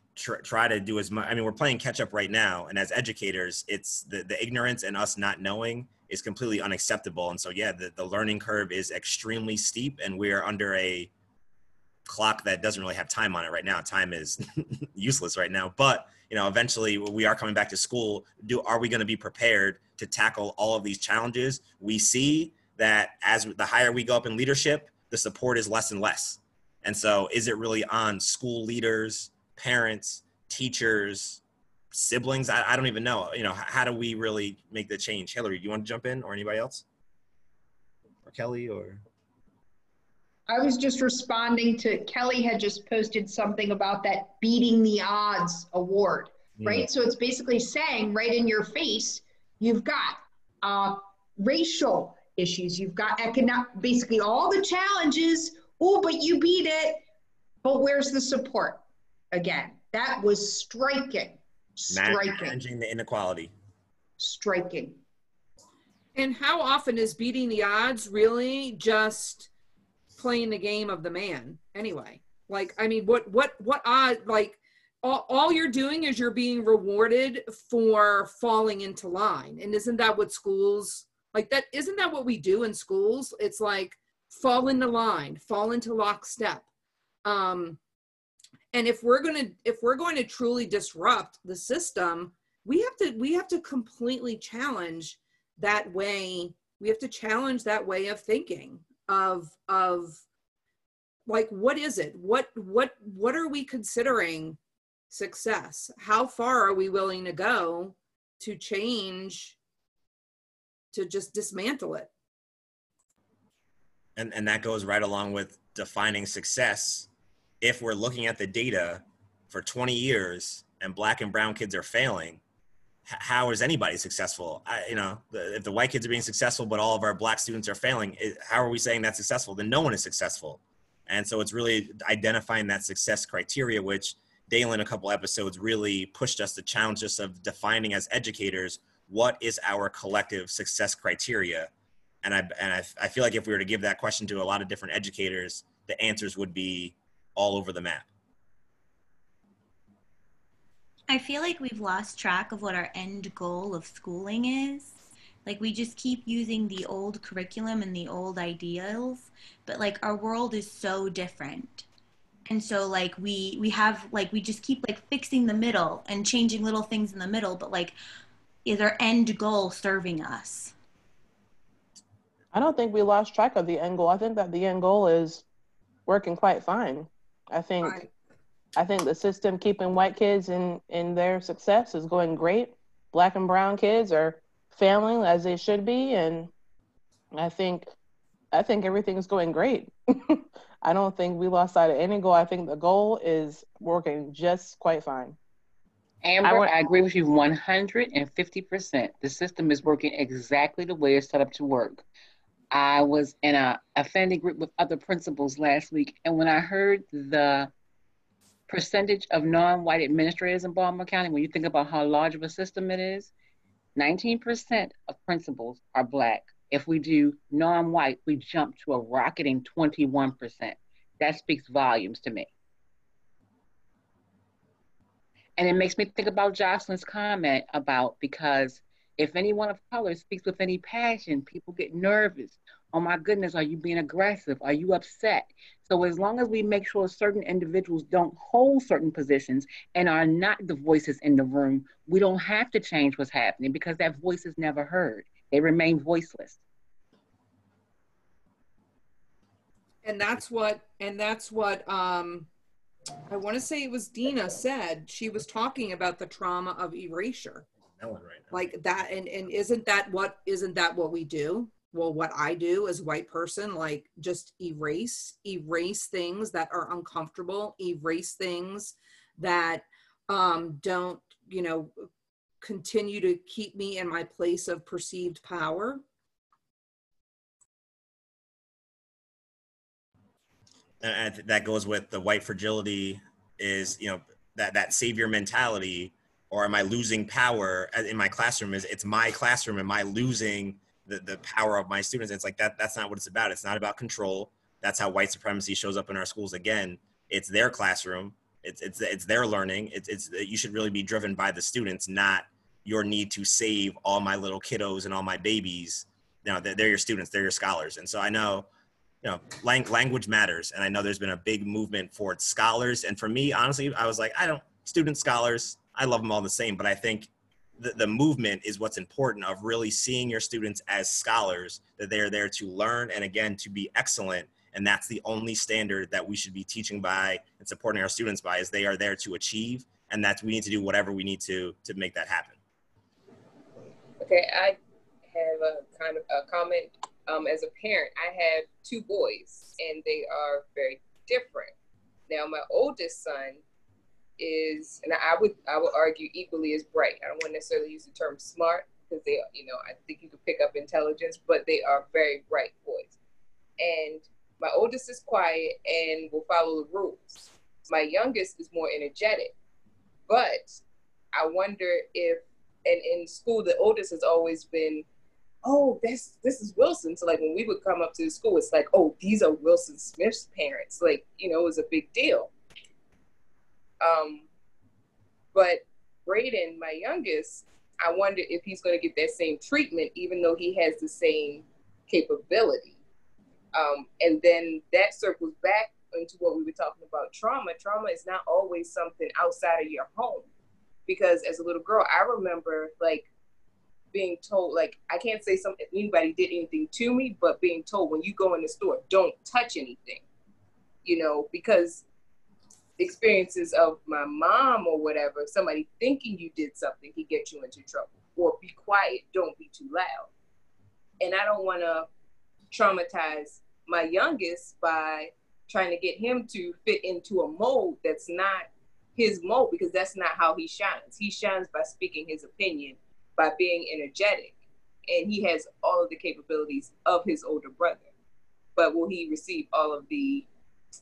tr- try to do as much. I mean, we're playing catch up right now. And as educators, it's the, the ignorance and us not knowing is completely unacceptable. And so, yeah, the, the learning curve is extremely steep and we're under a clock that doesn't really have time on it right now. Time is useless right now. But you know, eventually we are coming back to school. Do are we going to be prepared to tackle all of these challenges? We see that as the higher we go up in leadership, the support is less and less. And so, is it really on school leaders, parents, teachers, siblings? I, I don't even know. You know, how do we really make the change? Hillary, do you want to jump in, or anybody else, or Kelly, or? I was just responding to Kelly had just posted something about that beating the odds award, right? Mm. So it's basically saying right in your face, you've got uh, racial issues, you've got economic, basically all the challenges. Oh, but you beat it. But where's the support? Again, that was striking. Striking. Managing the inequality. Striking. And how often is beating the odds really just playing the game of the man anyway like i mean what what what odd like all, all you're doing is you're being rewarded for falling into line and isn't that what schools like that isn't that what we do in schools it's like fall into line fall into lockstep um and if we're going to if we're going to truly disrupt the system we have to we have to completely challenge that way. We have to challenge that way of thinking of of like what is it? What what what are we considering success? How far are we willing to go to change to just dismantle it? And and that goes right along with defining success if we're looking at the data for 20 years and black and brown kids are failing how is anybody successful? I, you know, if the white kids are being successful, but all of our black students are failing, how are we saying that's successful? Then no one is successful. And so it's really identifying that success criteria, which Dalen, a couple episodes, really pushed us to challenge us of defining as educators what is our collective success criteria. And I and I, I feel like if we were to give that question to a lot of different educators, the answers would be all over the map. I feel like we've lost track of what our end goal of schooling is. Like we just keep using the old curriculum and the old ideals, but like our world is so different. And so like we we have like we just keep like fixing the middle and changing little things in the middle, but like is our end goal serving us? I don't think we lost track of the end goal. I think that the end goal is working quite fine. I think right. I think the system keeping white kids in, in their success is going great. Black and brown kids are failing as they should be. And I think I think everything's going great. I don't think we lost sight of any goal. I think the goal is working just quite fine. Amber, I, I agree with you 150%. The system is working exactly the way it's set up to work. I was in a affinity group with other principals last week, and when I heard the percentage of non-white administrators in Baltimore County, when you think about how large of a system it is, 19% of principals are black. If we do non-white, we jump to a rocketing 21%. That speaks volumes to me. And it makes me think about Jocelyn's comment about because if anyone of color speaks with any passion, people get nervous. Oh my goodness, are you being aggressive? Are you upset? So as long as we make sure certain individuals don't hold certain positions and are not the voices in the room, we don't have to change what's happening because that voice is never heard. They remain voiceless. And that's what and that's what um I want to say it was Dena said she was talking about the trauma of erasure. Right like that, and and isn't that what isn't that what we do? Well, what I do as a white person, like just erase, erase things that are uncomfortable, erase things that um, don't, you know, continue to keep me in my place of perceived power. and that goes with the white fragility is you know that that savior mentality or am i losing power in my classroom? Is it's my classroom. Am i losing the, the power of my students? It's like that that's not what it's about. It's not about control. That's how white supremacy shows up in our schools again. It's their classroom. It's it's it's their learning. It's it's you should really be driven by the students not your need to save all my little kiddos and all my babies. You know they're, they're your students. They're your scholars. And so i know you know, lang- language matters. And I know there's been a big movement for scholars. And for me, honestly, I was like, I don't, student scholars, I love them all the same. But I think the, the movement is what's important of really seeing your students as scholars, that they are there to learn and again, to be excellent. And that's the only standard that we should be teaching by and supporting our students by is they are there to achieve. And that we need to do whatever we need to to make that happen. Okay, I have a kind of a comment um, as a parent, I have two boys and they are very different. Now, my oldest son is, and I would I would argue equally as bright. I don't want to necessarily use the term smart because they, you know, I think you can pick up intelligence, but they are very bright boys. And my oldest is quiet and will follow the rules. My youngest is more energetic, but I wonder if, and in school, the oldest has always been oh, this this is Wilson. So like when we would come up to the school, it's like, oh, these are Wilson Smith's parents. Like, you know, it was a big deal. Um, but Braden, my youngest, I wonder if he's going to get that same treatment, even though he has the same capability. Um, and then that circles back into what we were talking about trauma. Trauma is not always something outside of your home. Because as a little girl, I remember like being told like I can't say something anybody did anything to me, but being told when you go in the store, don't touch anything. You know, because experiences of my mom or whatever, somebody thinking you did something can get you into trouble. Or be quiet, don't be too loud. And I don't want to traumatize my youngest by trying to get him to fit into a mold that's not his mold because that's not how he shines. He shines by speaking his opinion by being energetic. And he has all of the capabilities of his older brother. But will he receive all of the